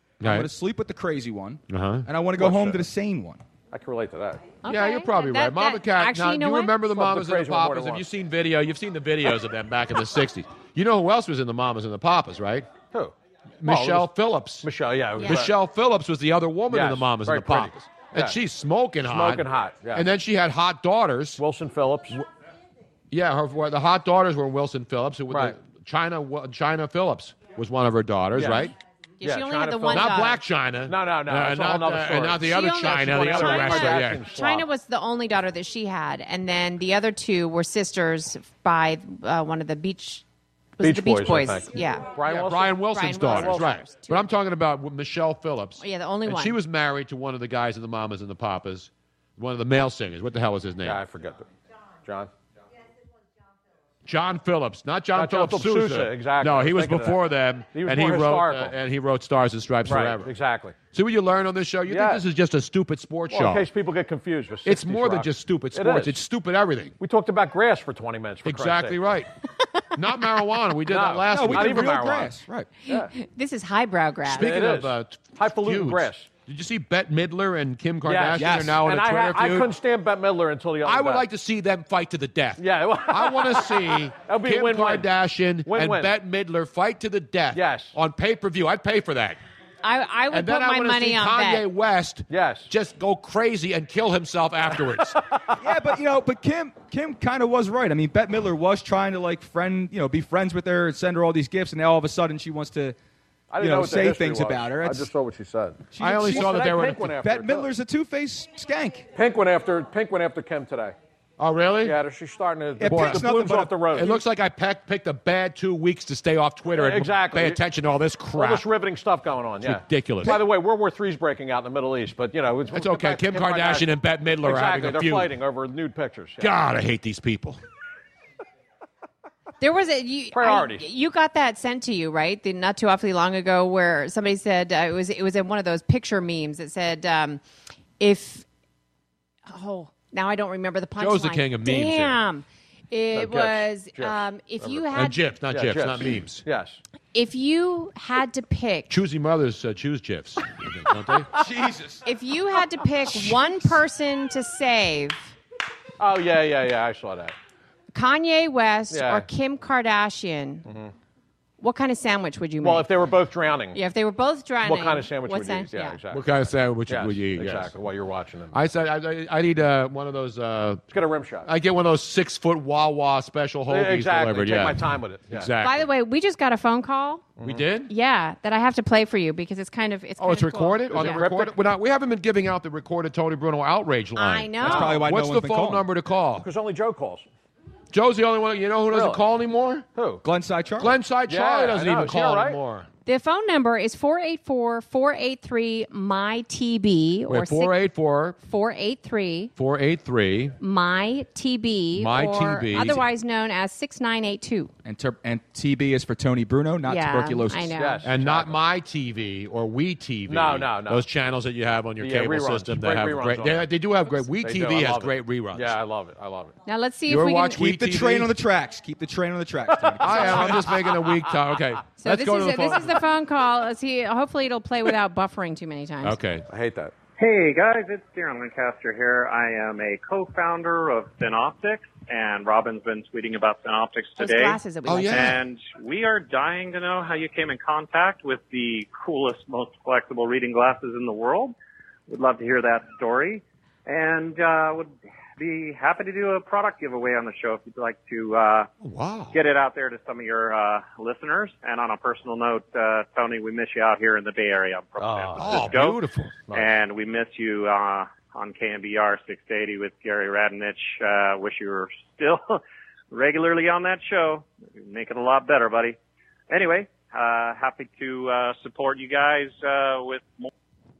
Right. I'm going to sleep with the crazy one, Uh-huh. and I want to go What's home that? to the sane one. I can relate to that. Yeah, Okay. you're probably That- right. Mama that- Cat. actually, now, you know what? remember the Well, the mamas and the praise one more papas. to Have one. you seen video? You've seen the videos of them back in the '60s. You know who else was in the mamas and the papas, right? Who? Michelle Oh, it Phillips. Oh, was- Michelle, yeah. it was- Michelle Phillips was the other woman in Yes, the mamas and very the papas, pretty. and Yeah. she's smoking hot. Smoking hot, yeah. And then she had hot daughters. Wilson Phillips. Yeah, her well, the hot daughters were Wilson Phillips. Who were Right. the China China Phillips was one of her daughters, Yes. right? Yeah, she Yeah, only had China the one Not Phillips. daughter. Black China. No, no, no, Uh, it's a whole not, nother uh, story. and not the She other only- China, She's the one other of the wrestler. Kardashians. Yeah. China was the only daughter that she had, and then the other two were sisters by uh, one of the beach. Was it Beach the Beach Boys, Boys? I think. Yeah. Brian Yeah, Wilson. Brian Wilson's Brian daughters, Wilson's right? daughters, two But I'm talking about with Michelle Phillips. Oh, yeah, the only and one. She was married to one of the guys in the Mamas and the Papas, one of the male singers. What the hell was his name? Yeah, I forget that. John. John Phillips, not John Not John Phillips Phillips Sousa. Sousa, exactly. No, I was he was thinking of before that. them, He was and he more wrote uh, historical. and he wrote Stars and Stripes Right, forever. exactly. See what you learn on this show. You Yeah. think this is just a stupid sports Well, show? in case people get confused with it's 60s more than rock. just stupid It sports. is. it's stupid everything. we talked about grass for 20 minutes. For Christ's Exactly sake. right. not marijuana. We did that No, last no, we week. did Not even real marijuana. Grass, right? This is highbrow grass. Speaking It of is. uh, t- Highfalutin feuds, grass. did you see Bette Midler and Kim Kardashian Yes. are now in and a I, Twitter ha- I feud? couldn't stand Bette Midler until the other I would day. like to see them fight to the death. Yeah. well, I want to see That'd be a Kim win-win. Kardashian Win-win. and Bette Midler fight to the death. Yes. On pay per view, I'd pay for that. I, I would And then put I my want to see money on Kanye that. West Yes. just go crazy and kill himself afterwards. yeah, but you know, but Kim Kim kind of was right. I mean, Bette Midler was trying to like friend, you know, be friends with her and send her all these gifts, and now all of a sudden she wants to, I you didn't know, what the say history things was. about her. I It's- just saw what she said. I only she- saw that Today, they were. Pink went after Bette her, too. Midler's a two faced skank. Pink went after Pink went after Kim today. Oh, really? Yeah, she's starting to. Yeah, the, Pink's the nothing bloom's but a- off the rose. It looks like I packed, picked a bad two weeks to stay off Twitter and Exactly. pay attention to all this all crap. this riveting stuff going on. yeah, ridiculous. By the way, World War Three's breaking out in the Middle East, but you know it's, That's okay. Kim Kardashian and Bette Midler are exactly. having a They're feud. fighting over nude pictures. Yeah. God, I hate these people. There was a you, Priorities. I- you got that sent to you, right? The, not too awfully long ago, where somebody said uh, it was it was in one of those picture memes that said, um, "If oh now I don't remember the punchline." Joe's the king of memes here. Damn. It No, was GIFs, GIFs. um, if you Remember. had GIF, not Yeah, GIFs, not memes. Yes. if you had to pick Choosy mothers uh, choose GIFs, don't they? Jesus. If you had to pick one person to save, Oh yeah, yeah, yeah. I saw that. Kanye West Yeah. Mm-hmm. or Kim Kardashian, what kind of sandwich would you Well, make? if they were both drowning. yeah, if they were both drowning, What kind of sandwich what would san- you eat? Yeah, exactly. What kind of sandwich Yes, would you eat? Yes. Exactly. While you're watching them. I said I, I, I need uh, one of those. Uh, Let's get a rim shot. I get one of those six foot Wawa special hoagies Eh, exactly. delivered. Take yeah. my time with it. Yeah. Exactly. By the way, we just got a phone call. Mm-hmm. we did. Yeah, that I have to play for you because it's kind of it's. Oh, it's kind of cool. recorded on Yeah. the recorded. We're not, we haven't been giving out the recorded Tony Bruno outrage line. I know. That's probably why no What's the one's been phone calling. number to call? Because only Joe calls. Joe's the only one. You know who doesn't Really? call anymore? Who? Glenside Charlie. Glenside Yeah, Charlie I doesn't know. even Is he call all right? anymore. The phone number is 484 483 MyTB or Wait, 484 483 483 MyTB. My or TB. Otherise known as 6982. And, ter- and TB is for Tony Bruno, not Yeah, tuberculosis. I know. Yes. and not my TV or We TV. No, no, no. Those channels that you have on your Yeah, cable reruns. system that Great have reruns great. on They, it. they do have great. We They TV do. I has love it. great reruns. Yeah, I love it. I love it. Now let's see You if ever we watch can. We Keep the TV? train on the tracks. Keep the train on the tracks. Tony. I am. I'm just making a weak time. Okay, So let's this go is to the it. phone. this is the phone call. Let's see. Hopefully it'll play without buffering too many times. okay, I hate that. Hey guys, it's Darren Lancaster here. I am a co-founder of Thinoptics, and Robin's been tweeting about Thinoptics Those today. glasses that we Oh, like. yeah. And we are dying to know how you came in contact with the coolest, most flexible reading glasses in the world. Would love to hear that story, and uh, would be happy to do a product giveaway on the show if you'd like to uh, wow. get it out there to some of your uh, listeners. And on a personal note, uh, Tony, we miss you out here in the Bay Area. I'm from San Oh, Francisco. beautiful. And we miss you uh, on KMBR 680 with Gary Radnich. Uh, wish you were still regularly on that show. You Make it a lot better, buddy. Anyway, uh, happy to uh, support you guys uh, with more.